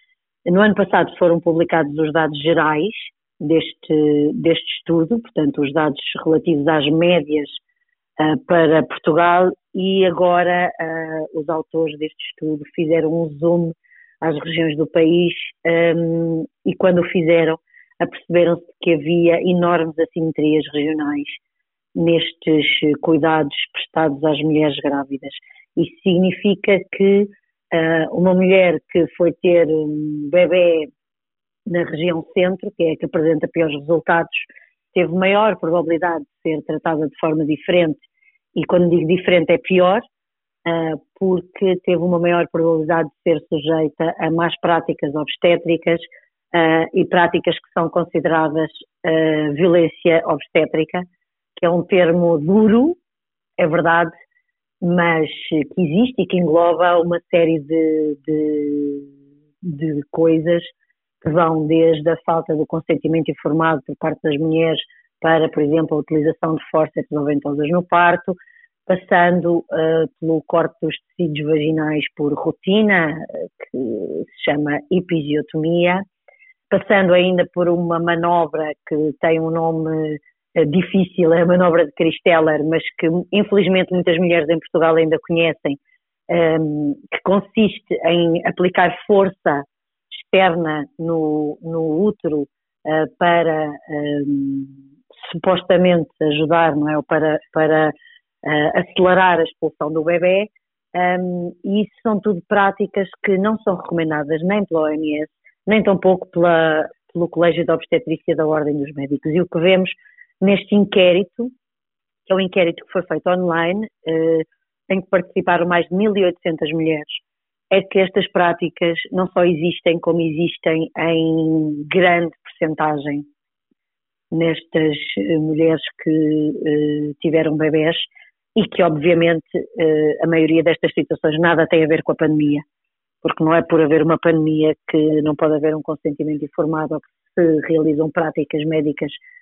No ano passado foram publicados os dados gerais deste, deste estudo, portanto, os dados relativos às médias para Portugal e agora uh, os autores deste estudo fizeram um zoom às regiões do país um, e quando o fizeram aperceberam-se que havia enormes assimetrias regionais nestes cuidados prestados às mulheres grávidas. Isso significa que uh, uma mulher que foi ter um bebê na região centro, que é a que apresenta piores resultados, teve maior probabilidade de ser tratada de forma diferente e quando digo diferente é pior, uh, porque teve uma maior probabilidade de ser sujeita a más práticas obstétricas uh, e práticas que são consideradas uh, violência obstétrica, que é um termo duro, é verdade, mas que existe e que engloba uma série de, de, de coisas que vão desde a falta do consentimento informado por parte das mulheres para, por exemplo, a utilização de fórceps ou ventosas no parto, passando uh, pelo corte dos tecidos vaginais por rotina, que se chama episiotomia, passando ainda por uma manobra que tem um nome uh, difícil, é a manobra de Christeller, mas que infelizmente muitas mulheres em Portugal ainda conhecem, um, ehm, que consiste em aplicar força externa no, no útero uh, para um, supostamente ajudar, não é? Ou para, para uh, acelerar a expulsão do bebê. Um, e isso são tudo práticas que não são recomendadas nem pela OMS, nem tampouco pela, pelo Colégio de Obstetrícia da Ordem dos Médicos. E o que vemos neste inquérito, que é um inquérito que foi feito online, uh, em que participaram mais de 1.800 mulheres, é que estas práticas não só existem, como existem em grande percentagem nestas eh, mulheres que uh, tiveram bebés e que, obviamente, uh, a maioria destas situações nada tem a ver com a pandemia, porque não é por haver uma pandemia que não pode haver um consentimento informado ou que se realizam práticas médicas